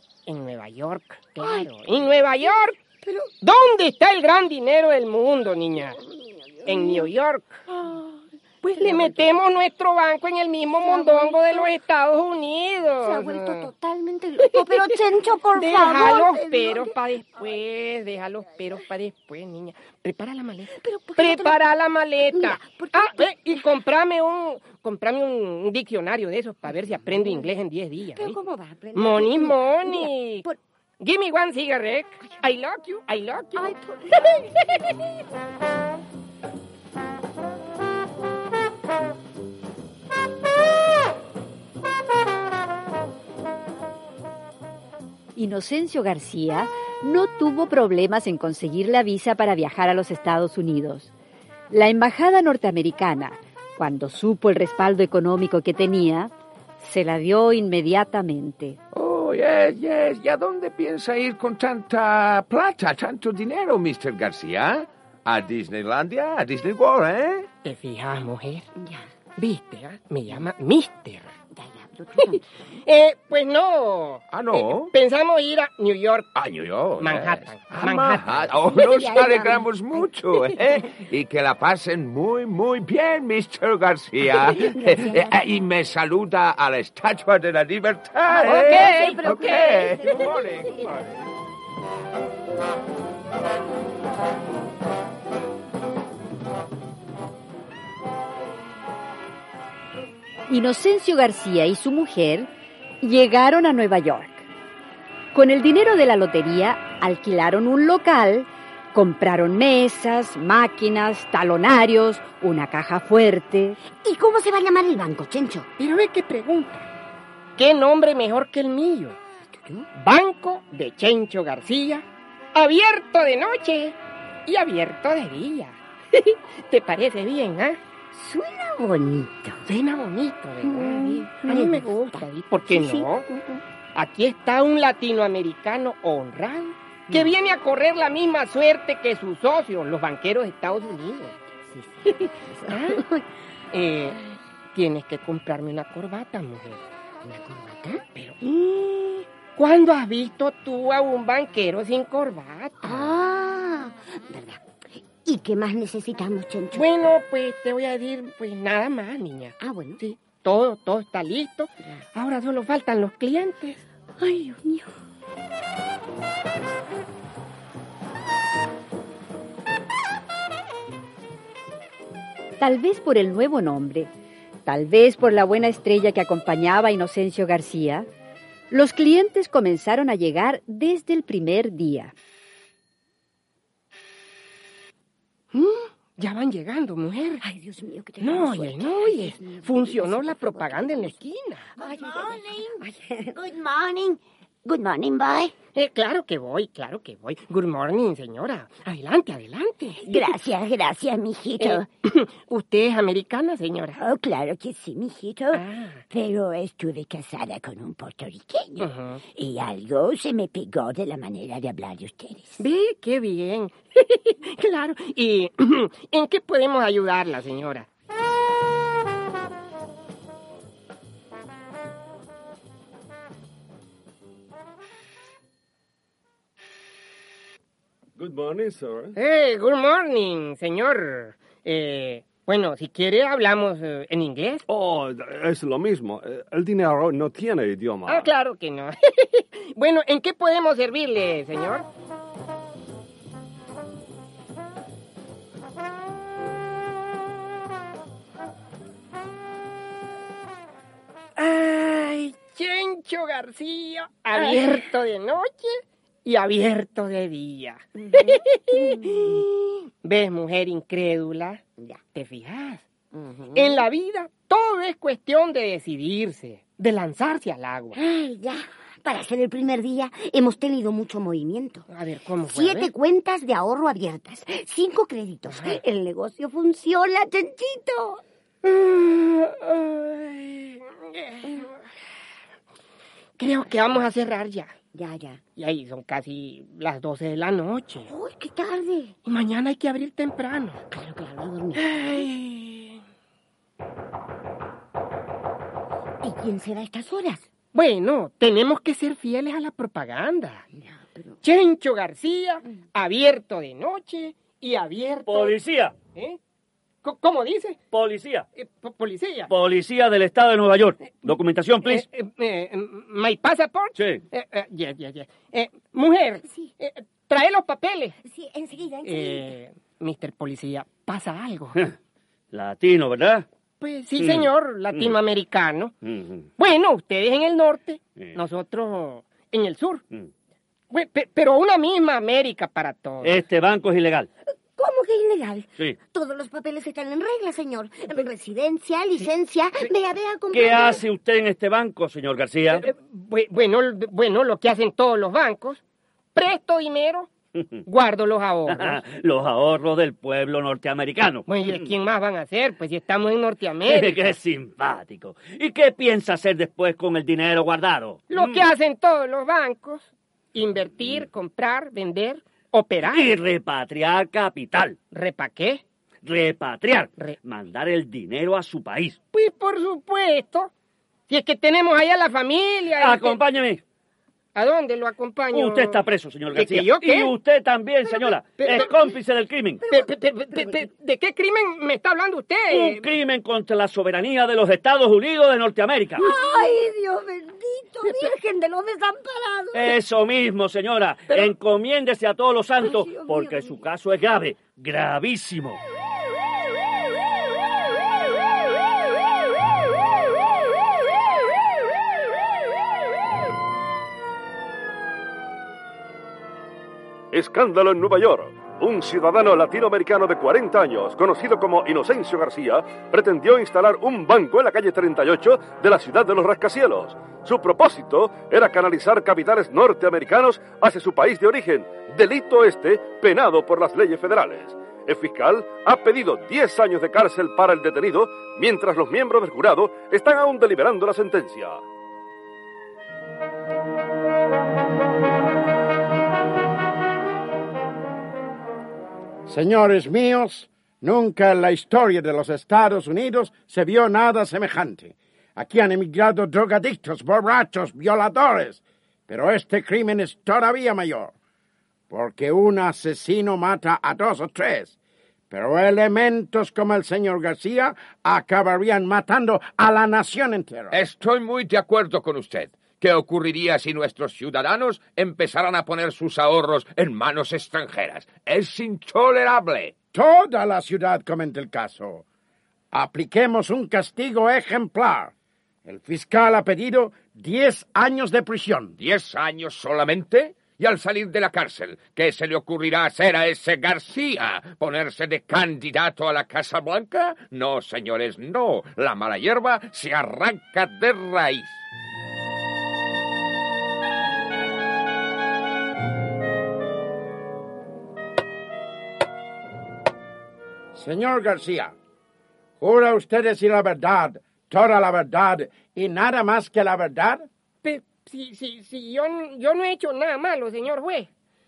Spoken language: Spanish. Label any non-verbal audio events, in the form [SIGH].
En Nueva York, claro. En Nueva York. Pero, ¿Dónde está el gran dinero del mundo, niña? En New York. Pues le metemos nuestro banco en el mismo Se ha mondongo de vuelto- los Estados se ha Unidos. vuelto totalmente loco. Pero, Chencho, por [LAUGHS] Deja favor. los te digo peros que- para después, deja los peros para después, niña. Prepara la maleta. Pero, ¿por qué no te lo- Prepara la maleta. Mira, ¿por qué Ah, no te- eh, y comprame un, comprame un, un diccionario de esos para ver si aprendo inglés en 10 días. Pero, ¿eh? ¿cómo va a aprender? Mira, Money, mira, money. por- Give me one cigarette. I love you, I love you. Ay, por- Inocencio García no tuvo problemas en conseguir la visa para viajar a los Estados Unidos. La embajada norteamericana, cuando supo el respaldo económico que tenía, se la dio inmediatamente. Oh, yes, yes. ¿Y a dónde piensa ir con tanta plata, tanto dinero, Mr. García? ¿A Disneylandia? ¿A Disney World, eh? ¿Te fijas, mujer? Ya, ¿Viste? ah? Me llama Mister. ya, ya. yo te- [LAUGHS] Eh, pues no. Ah, no. Eh, pensamos ir a New York. A New York. Manhattan, yes. Ah, Manhattan. Manhattan. Oh, Sí, nos ahí va. alegramos mucho, ¿eh? Y que la pasen muy, muy bien, Mr. García. Eh, eh, y me saluda a la Estatua de la Libertad, ¿eh? Ok, Ok, Good morning. Good morning. Inocencio García y su mujer llegaron a Nueva York. Con el dinero de la lotería alquilaron un local, compraron mesas, máquinas, talonarios, una caja fuerte. ¿Y cómo se va a llamar el banco, Chencho? Pero ve qué pregunta. ¿Qué nombre mejor que el mío? Banco de Chencho García, abierto de noche y abierto de día. [LAUGHS] ¿Te parece bien, ah? Suena bonito. Suena bonito, ¿verdad? a mí Mm, me gusta. Mm, ¿Y por qué no? Aquí está un latinoamericano honrado que viene a correr la misma suerte que sus socios, los banqueros de Estados Unidos. [LAUGHS] Ah, eh, tienes que comprarme una corbata, mujer. ¿Una corbata? Pero, mm, ¿cuándo has visto tú a un banquero sin corbata? Ah, ¿verdad? ¿Y qué más necesitamos, Chencho? Bueno, pues te voy a decir, pues nada más, niña. Ah, bueno. Sí, todo, todo está listo. Ahora solo faltan los clientes. Ay, Dios mío. Tal vez por el nuevo nombre, tal vez por la buena estrella que acompañaba a Inocencio García, los clientes comenzaron a llegar desde el primer día. Mm, Ya van llegando, mujer. Ay, Dios mío, que te No oyes, no oyes. Funcionó la propaganda en la esquina. morning. Good morning. Good morning, [LAUGHS] boy. Eh, claro que voy, claro que voy. Good morning, señora. Adelante, adelante. Gracias, gracias, mijito. Eh, [CLEARS THROAT] ¿Usted es americana, señora? Oh, claro que sí, mijito. Ah. Pero estuve casada con un puertorriqueño. Ajá. Y algo se me pegó de la manera de hablar de ustedes. Ve, qué bien. [LAUGHS] claro. ¿Y [CLEARS THROAT] en qué podemos ayudarla, señora? Good morning, sir. Eh, good morning, señor. Eh, bueno, si quiere hablamos eh, en inglés. Oh, es lo mismo. El dinero no tiene idioma. Ah, claro que no. bueno, ¿en qué podemos servirle, señor? Ay, Chencho García, abierto de noche y abierto de día. [LAUGHS] ¿Ves, mujer incrédula? ¿Te fijas? En la vida todo es cuestión de decidirse, de lanzarse al agua. Ay, ya. Para ser el primer día hemos tenido mucho movimiento. A ver, ¿cómo fue? A Siete ver. cuentas de ahorro abiertas, cinco créditos. El negocio funciona, chanchito. Creo que vamos a cerrar ya. Ya, ya. Y ahí son casi las 12 de la noche. Uy, qué tarde. Y mañana hay que abrir temprano. Claro, claro, a dormir. Ay. ¿Y quién será a estas horas? Bueno, tenemos que ser fieles a la propaganda. No, pero... Chencho García, abierto de noche y abierto... Policía, ¿Eh? Co- ¿Cómo dice? policía, Eh, po- ¿Policía? policía del estado de Nueva York. Documentación, please. Eh, eh, eh, ¿My passport? Sí. Eh, eh, yes, yes, yes. Eh, mujer, Sí. eh, trae los papeles. Sí, enseguida, enseguida. Eh, Mister Policía, ¿pasa [LAUGHS] algo? Latino, ¿verdad? Pues sí, señor, latinoamericano. Mm, mm, Bueno, ustedes en el norte, Sí. nosotros en el sur. mm. Bueno, pe- Pero una misma América para todos. Este banco es ilegal. ¿Cómo que ilegal? Sí. Todos los papeles están en regla, señor. Residencia, licencia, vea, vea, ¿Qué comprende. hace usted en este banco, señor García? Eh, bu- bueno, l- bueno, lo que hacen todos los bancos, presto dinero, [LAUGHS] guardo los ahorros. [LAUGHS] Los ahorros del pueblo norteamericano. Bueno, ¿y de quién más van a hacer? Pues si estamos en Norteamérica. [LAUGHS] Qué simpático. ¿Y qué piensa hacer después con el dinero guardado? Lo que hacen todos los bancos, Mm. invertir, comprar, vender, operar. Y repatriar capital. ¿Repaqué? Repatriar. Re- Mandar el dinero a su país. Pues por supuesto. Si es que tenemos allá la familia. este- Acompáñeme. ¿A dónde lo acompaño? Usted está preso, señor ¿Que- García. que yo qué? Y usted también, señora. pero- es cómplice del crimen. Pe- pe- pe- pe- pe- ¿De qué crimen me está hablando Un usted? crimen contra la soberanía de los Estados Unidos de Norteamérica. Ah, Ay, Dios bendito, virgen de los desamparados. Eso mismo, señora. Encomiéndese a todos los santos, Ay, Dios mío, porque Dios su mío. caso es grave, gravísimo. Escándalo en Nueva York. Un ciudadano latinoamericano de 40 años, conocido como Inocencio García, pretendió instalar un banco en la calle 38 de la ciudad de los rascacielos. Su propósito era canalizar capitales norteamericanos hacia su país de origen, delito este penado por las leyes federales. El fiscal ha pedido 10 años de cárcel para el detenido, mientras los miembros del jurado están aún deliberando la sentencia. Señores míos, nunca en la historia de los Estados Unidos se vio nada semejante. Aquí han emigrado drogadictos, borrachos, violadores. Pero este crimen es todavía mayor, porque un asesino mata a dos o tres. Pero elementos como el señor García acabarían matando a la nación entera. Estoy muy de acuerdo con usted. ¿Qué ocurriría si nuestros ciudadanos empezaran a poner sus ahorros en manos extranjeras? Es intolerable. Toda la ciudad comenta el caso. Apliquemos un castigo ejemplar. El fiscal ha pedido 10 años de prisión. ¿Diez años solamente? Y al salir de la cárcel, ¿qué se le ocurrirá hacer a ese García? ¿Ponerse de candidato a la Casa Blanca? No, señores, no. La mala hierba se arranca de raíz. Señor García, ¿jura usted decir la verdad, toda la verdad y nada más que la verdad? Pe- si, si, si yo, n- yo no he hecho nada malo, señor juez.